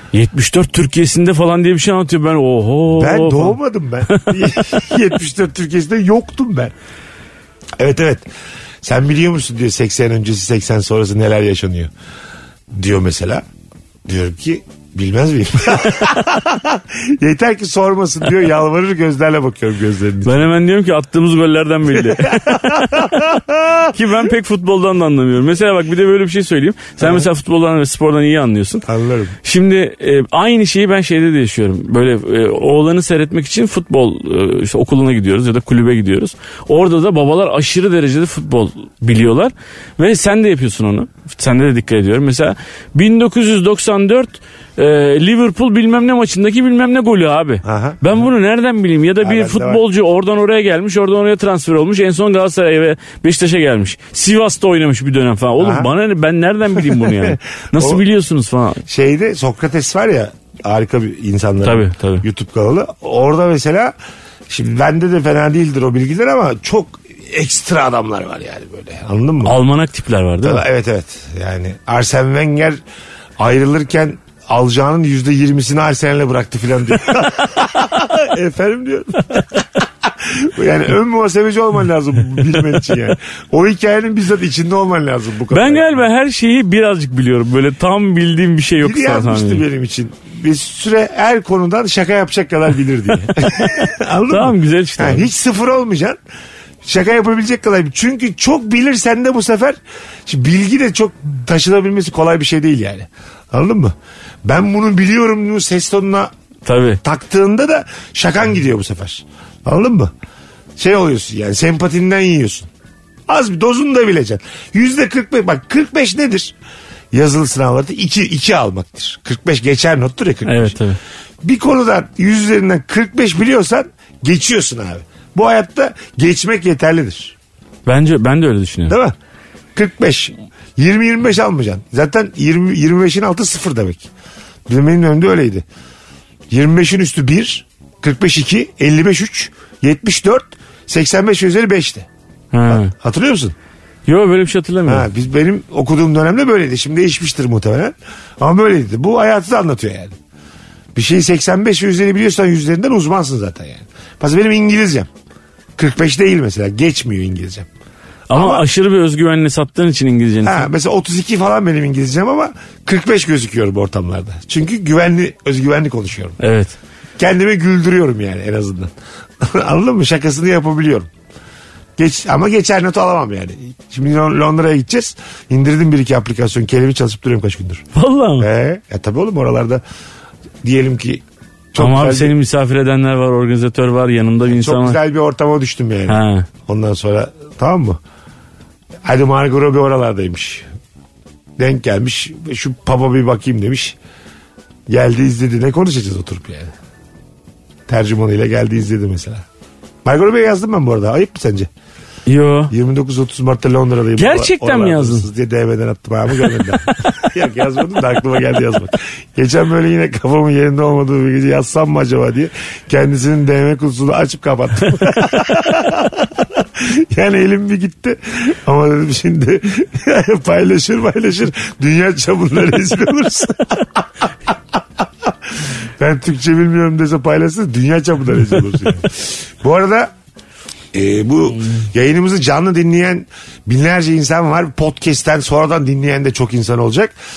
74 Türkiye'sinde falan diye bir şey anlatıyor. Ben oho. Ben falan. doğmadım ben. 74 Türkiye'sinde yoktum ben. Evet evet. Sen biliyor musun diyor 80 öncesi 80 sonrası neler yaşanıyor. Diyor mesela. Diyorum ki bilmez miyim? Yeter ki sormasın diyor yalvarır gözlerle bakıyorum gözlerinin. içine. Ben hemen diyorum ki attığımız gollerden belli. ki ben pek futboldan da anlamıyorum. Mesela bak bir de böyle bir şey söyleyeyim. Sen mesela futboldan ve spordan iyi anlıyorsun. Anlarım. Şimdi e, aynı şeyi ben şeyde de yaşıyorum. Böyle e, oğlanı seyretmek için futbol e, işte okuluna gidiyoruz ya da kulübe gidiyoruz. Orada da babalar aşırı derecede futbol biliyorlar ve sen de yapıyorsun onu. Sende de dikkat ediyorum. Mesela 1994 e, Liverpool bilmem ne maçındaki bilmem ne golü abi. Aha. Ben bunu nereden bileyim ya da bende bir var. futbolcu oradan oraya gelmiş, oradan oraya transfer olmuş. En son Galatasaray'a ve Beşiktaş'a gelmiş. Sivas'ta oynamış bir dönem falan. Oğlum Aha. bana ne- ben nereden bileyim bunu yani? Nasıl O- biliyorsunuz falan? Şeyde Sokrates var ya harika bir insanlar. Tabii, tabii. YouTube kanalı. Orada mesela şimdi bende de fena değildir o bilgiler ama çok ekstra adamlar var yani böyle. Anladın mı? Almanak tipler var değil mi? Evet evet. Yani Arsene Wenger ayrılırken alacağının yüzde yirmisini Arsene'le bıraktı filan diyor. Efendim diyor. yani ön muhasebeci olman lazım bu- bilmen için yani. O hikayenin bizzat içinde olman lazım bu kadar. Ben galiba her şeyi birazcık biliyorum. Böyle tam bildiğim bir şey yok. Biri zaten. yazmıştı benim için. Bir süre her konudan şaka yapacak kadar bilir diye. Anladın mı? Tamam güzel işte. Ha, hiç sıfır olmayacaksın. Şaka yapabilecek kadar. Çünkü çok bilirsen de bu sefer şimdi bilgi de çok taşınabilmesi kolay bir şey değil yani. Anladın mı? Ben bunu biliyorum bunu ses tonuna Tabii. taktığında da şakan gidiyor bu sefer. Anladın mı? Şey oluyorsun yani sempatinden yiyorsun. Az bir dozunu da bileceksin. Yüzde 45 bak 45 nedir? Yazılı sınavlarda 2, 2 almaktır. 45 geçer nottur ya 45. Evet tabii. Bir konudan yüz üzerinden 45 biliyorsan geçiyorsun abi. Bu hayatta geçmek yeterlidir. Bence ben de öyle düşünüyorum. Değil mi? 45. 20-25 almayacaksın. Zaten 20, 25'in altı sıfır demek. Bizim benim önümde öyleydi. 25'in üstü 1, 45 2, 55 3, 74, 85 üzeri 5'ti. Ha. Hatırlıyor musun? Yo böyle bir şey hatırlamıyorum. Ha, biz benim okuduğum dönemde böyleydi. Şimdi değişmiştir muhtemelen. Ama böyleydi. Bu hayatı da anlatıyor yani. Bir şeyi 85 ve üzeri biliyorsan yüzlerinden uzmansın zaten yani. Mesela benim İngilizcem. 45 değil mesela. Geçmiyor İngilizcem. ama, ama- aşırı bir özgüvenle sattığın için İngilizceni. Ha, mesela 32 falan benim İngilizcem ama 45 gözüküyorum ortamlarda. Çünkü güvenli, özgüvenli konuşuyorum. Evet. Kendimi güldürüyorum yani en azından. Anladın mı? Şakasını yapabiliyorum. Geç, ama geçer not alamam yani. Şimdi Lon- Londra'ya gideceğiz. İndirdim bir iki aplikasyon. Kelimi çalışıp duruyorum kaç gündür. Vallahi mi? Ee, ya tabii oğlum oralarda diyelim ki çok ama güzel abi bir- seni misafir edenler var, organizatör var, yanında bir çok insan var. güzel bir ortama düştüm yani. Ha. Ondan sonra tamam mı? Hadi Margot Robbie oralardaymış. Denk gelmiş. Şu pub'a bir bakayım demiş. Geldi izledi. Ne konuşacağız oturup yani? Tercümanıyla geldi izledi mesela. Margot Robbie'ye yazdım ben bu arada. Ayıp mı sence? Yo. 29-30 Mart'ta Londra'dayım. Gerçekten mi Oralarda yazdın? mısınız diye DM'den attım abi görmedim. Yok yazmadım da aklıma geldi yazmak. Geçen böyle yine kafamın yerinde olmadığı bir gece yazsam mı acaba diye kendisinin DM kutusunu açıp kapattım. yani elim bir gitti ama dedim şimdi paylaşır paylaşır dünya çapında rezil olursun. ben Türkçe bilmiyorum dese paylaşsın dünya çapında rezil olursun. yani. Bu arada e, bu yayınımızı canlı dinleyen binlerce insan var. Podcast'ten sonradan dinleyen de çok insan olacak.